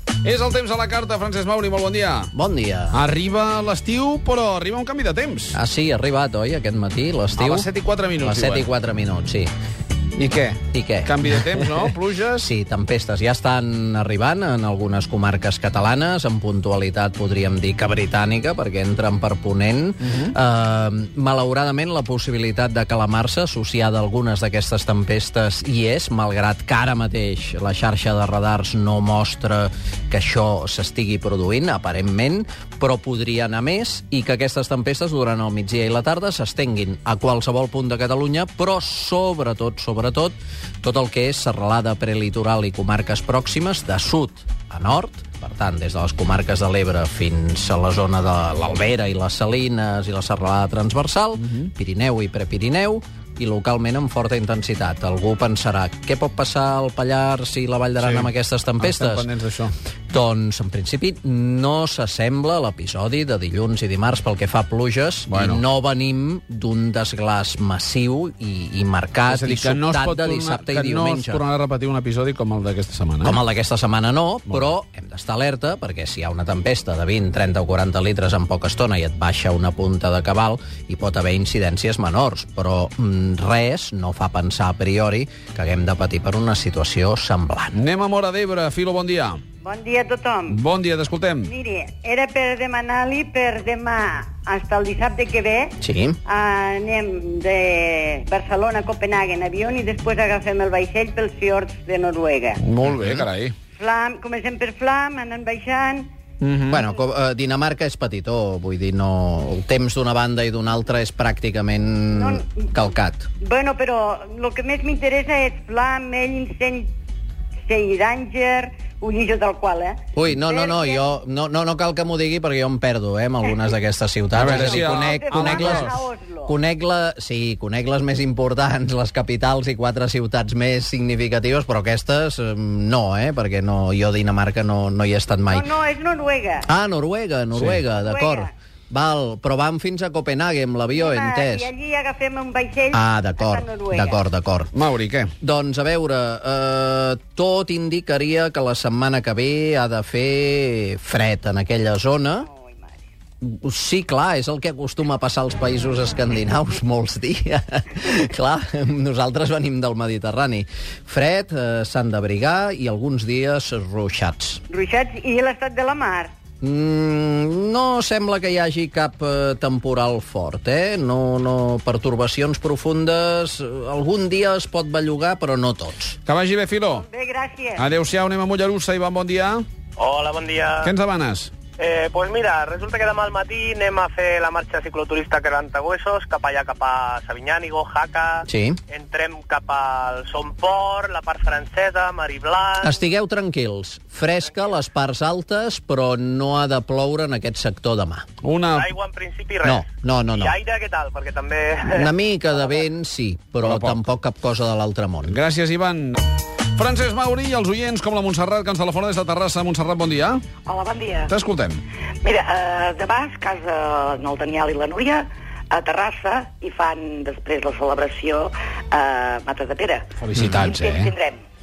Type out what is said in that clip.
És el temps a la carta, Francesc Mauri, molt bon dia. Bon dia. Ah. Arriba l'estiu, però arriba un canvi de temps. sí, ha arribat, oi, aquest matí, Ah, l'estiu? A les 7 i quatre minuts, A les 7 i diuen. 4 minuts, sí. I què? I què? Canvi de temps, no? Pluges? Sí, tempestes ja estan arribant en algunes comarques catalanes, amb puntualitat podríem dir que britànica, perquè entren per ponent. Uh Mhm. -huh. uh, malauradament, la possibilitat de calamar-se associada a algunes d'aquestes tempestes hi és, malgrat que ara mateix la xarxa de radars no mostra que això s'estigui produint, aparentment, però podria anar més i que aquestes tempestes durant el migdia i la tarda s'estenguin a qualsevol punt de Catalunya, però sobretot, sobretot, tot el que és serralada prelitoral i comarques pròximes de sud a nord, per tant, des de les comarques de l'Ebre fins a la zona de l'Albera i les Salines i la serralada transversal, Mhm. Pirineu i Prepirineu, i localment amb forta intensitat. Algú pensarà, què pot passar al Pallars i la Vall d'Aran Sí. sí. amb aquestes Estem tempestes? pendents d'això. Doncs, en principi, no s'assembla a l'episodi de dilluns i dimarts pel que fa a pluges. Bueno. Bueno. No venim d'un desglàs massiu i, i marcat És a dir, i que sobtat no es pot Ah, de tornar, dissabte que i no es diumenge. tornarà a repetir un episodi com el d'aquesta setmana. eh? Com el d'aquesta setmana no, però hem d'estar alerta perquè si hi ha una tempesta de 20, 30 o 40 litres en poca estona i et baixa una punta de cabal, hi pot haver incidències menors, però mm, res no fa pensar a priori que haguem de patir per una situació semblant. Anem a Mora d'Ebre. Filo, bon dia. Bon dia a tothom. Bon dia, t'escoltem. Miri, era per demanar-li per demà, fins al dissabte que ve, Sí? anem de Barcelona a Copenhague en avió i després agafem el vaixell pels fiords de Noruega. Molt bé, carai. Flam, comencem per Flam, anant baixant, Mm Mhm. -hmm. Bueno, com, eh, Dinamarca és petitó, vull dir, no... El temps d'una banda i d'una altra és pràcticament No, no, no. calcat. Bueno, però el que més m'interessa és Flam, Mellin, Saint, Saint Danger, un lliçó del qual, eh? Ui, no, no, no, jo, no, no, no cal que m'ho digui perquè jo em perdo, eh, amb algunes d'aquestes ciutats. A veure, És a dir, sí, a- conec, a conec, Oslo. les, conec, la, sí, conec les més importants, les capitals i quatre ciutats més significatives, però aquestes eh, no, eh, perquè no, jo a Dinamarca no, no hi he estat mai. No, no, és Noruega. Ah, Noruega, Noruega, Sí. d'acord. Noruega. Val, però vam fins a Copenhague amb l'avió, I entès. allí agafem un vaixell Ah, cap d'acord, a Noruega. d'acord, d'acord. Mauri, què? Doncs a veure, eh, tot indicaria que la setmana que ve ha de fer fred en aquella zona. Ui, mare. Sí, clar, és el que acostuma a passar als països escandinaus molts dies. clar, nosaltres venim del Mediterrani. Fred, eh, s'han d'abrigar i alguns dies ruixats. Ruixats i l'estat de la mar. Mm, no sembla que hi hagi cap eh, temporal fort, eh? No, no, pertorbacions profundes. eh, Algun dia es pot bellugar, però no tots. Que vagi bé, Ah. Filo. Bé, gràcies. Ah. Adéu-siau, anem a Mollerussa. Ivan, bon dia. Hola, bon dia. Què ens demanes? Eh, pues mira, resulta que demà al matí anem a fer la marxa cicloturista que Huesos, cap allà cap a Sabinyànigo, Jaca. Sí. Entrem cap al Somport, la part francesa, Mari Blanc... Estigueu tranquils. Fresca a les parts altes, però no ha de ploure en aquest sector demà. Una... Aigua en principi res. No, no, no, no. I aire què tal? Perquè també... Una mica de vent, sí, però Però poc. tampoc cap cosa de l'altre món. Gràcies, Ivan. Francesc Mauri i els oients, com la Montserrat, que ens telefona des de Terrassa. Montserrat, bon dia. Hola, bon dia. T'escoltem. Mira, eh, demà es casa en el Daniel i la Núria a Terrassa i fan després la celebració a Mata de Pere. Felicitats, Quin temps eh? Tindrem.